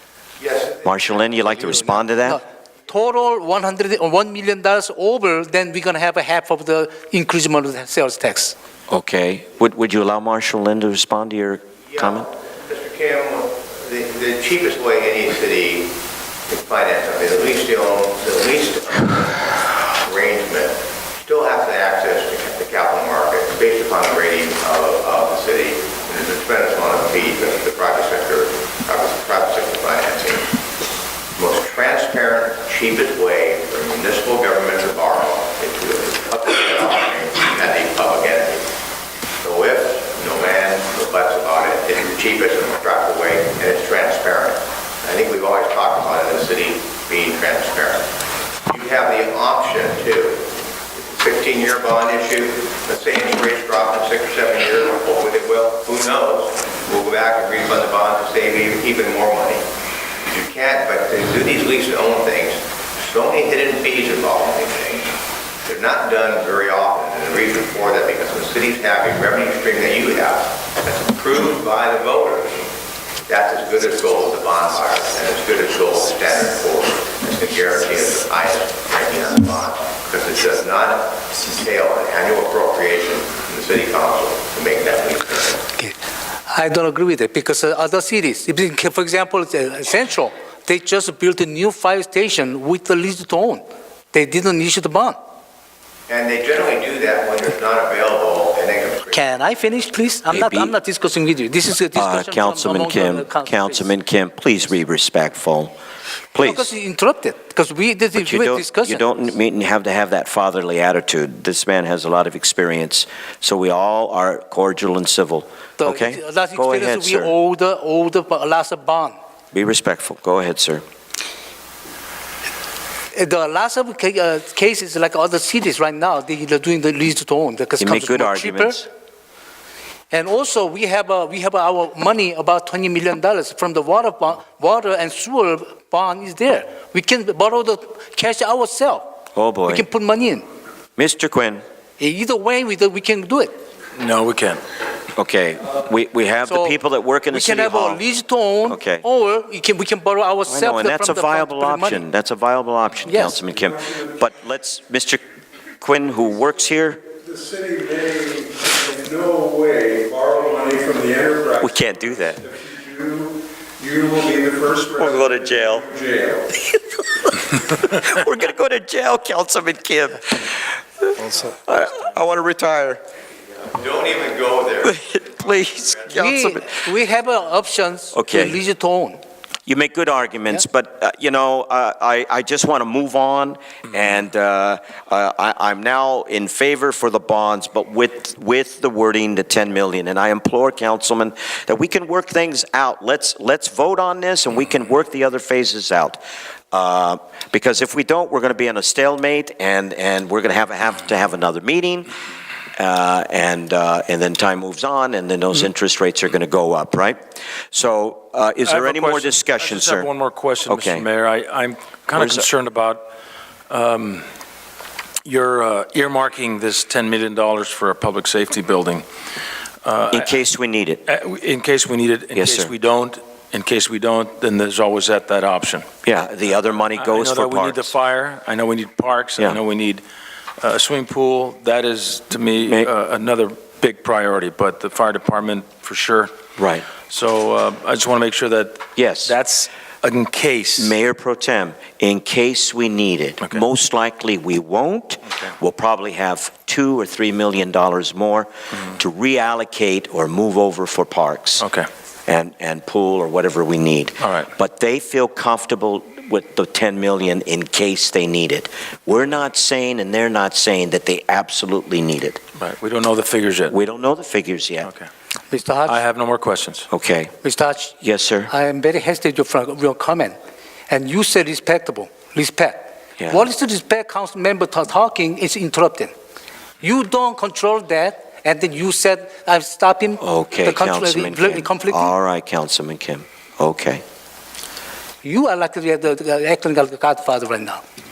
Yes. Marshall Lynn, you like to respond to No, that? Total 100, or $1 million dollars over, then we're going to have a half of the increasement of the sales tax. Okay. Would, would you allow Marshall Lynn to respond to your uh, comment? Mr. Kim, the, the cheapest way any city can finance something, the least, the own- the least arrangement, still has to access the ca- the capital market based upon the rating of, of the city. And There's a tremendous amount of fees that the private sector, private private sector financing. Most transparent, cheapest way for municipal government to borrow into a public offering at the public entity. No ifs, no ands, no buts about it. It's the cheapest and most practical way, and it's transparent. I think we've always talked about it, the city being transparent. You have the option to, 15-year bond issue, let's say interest rates drop in six or seven years, hopefully they will, who knows? We'll go back and refund the bond and save e- even more money. You can't, but to do these lease-to-own things, so many hidden fees involved in these things. They're not done very often, and the reason for that, because the cities have a revenue stream that you have, that's approved by the voters. That's as good as gold, the bond market, and as good as gold standard for, it's the guarantee of the highest rating on the bond, because it does not entail an annual appropriation from the city council to make that leap. Okay. I don't agree with it, because uh, other cities, if you can- for example, uh, Central, they just built a new fire station with the lease to own. They didn't issue the bond. And they generally do that when it's not available, and they can. Can I finish, please? I'm not, AB. I'm not discussing with you. This is a Uh, discussion. from Councilman among the Kim, council, please. Councilman Kim, please be respectful. Because Please. you interrupted, because we, this But is you a don't, discussion. you don't meet and have to have that fatherly attitude. This man has a lot of experience, so we all are cordial and civil. The Okay? Last Go ahead, uh, experience, we sir. owe the, owe the bo- last bond. Be respectful. Go ahead, sir. Uh, The lots of ca- uh, cases, like other cities right now, they- they're doing the lease to own because You it make comes good more cheaper. arguments. And also, we have, uh, we have our money, about $20 million from the water bond, water and sewer bond is there. We can borrow the cash ourselves. Oh, We boy. can put money in. E, Mr. Quinn, Either way, we, we can do it. No, we can't. okay, we, we have the So, people that work in the city We can hall. have a lease to own. Okay. Or we can, we can borrow I ourselves know, from and the that's a from the viable money. option. That's a viable option, Yes. Councilman Kim. But let's, Mr. Quinn, who works here, The city may in no way borrow money from the enterprise. we can't do that. If you do, you will be the first We'll person go to jail. in jail. We're going to go to jail, Councilman Kim. I, I want to retire. Don't even go there. Please, Councilman. We, we have uh, options to Okay. lease to own. You make good arguments, but, uh, you know, uh, I, I just want to move on, and uh, uh, I, I'm now in favor for the bonds, but with, with the wording, the 10 million, and I implore, Councilman, that we can work things out. Let's, let's vote on this, and we can work the other phases out. Uh, Because if we don't, we're going to be in a stalemate, and, and we're going to have, have to have another meeting, uh, and, uh, and then time moves on, and then those interest rates are going to go up, right? So uh, is I have there a any more question. discussion, I just have sir? one more question, Okay. Mr. Mayor. I, I'm kind of Where's the- concerned about um, your uh, earmarking this $10 million for a public safety building. Uh, In case we need it, uh, In case we need it, in Yes, case sir. we don't, in case we don't, then there's always that, that option. yeah, the other money goes I for know that we need the parks. fire, I know we need parks, Yeah. I know we need uh, a swimming pool. That is, to me, May- uh, another big priority, but the fire department, for sure. Right, So uh, I just want to make sure that yes. That's in case. Mayor Pro Tem, in case we need it. Okay. Most likely, we won't. We'll probably have two or three million dollars more Mm-hmm. to reallocate or move over for parks. Okay. and, and pool or whatever we need. All right. But they feel comfortable with the 10 million in case they need it. We're not saying, and they're not saying, that they absolutely need it. Right. We don't know the figures yet. We don't know the figures yet. Okay. Mr. Hodge, I have no more questions. Okay, Mr. Hodge, yes, sir? I am very hesitant from your comment. And you said respectable, respect. Yeah. What is the respect council member ta- talking is interrupting. You don't control that, and then you said, I'm stopping Okay, the control- Councilman the Kim. conflict. Uh, All right, Councilman Kim, okay. You are like the, the- the acting like the godfather right now.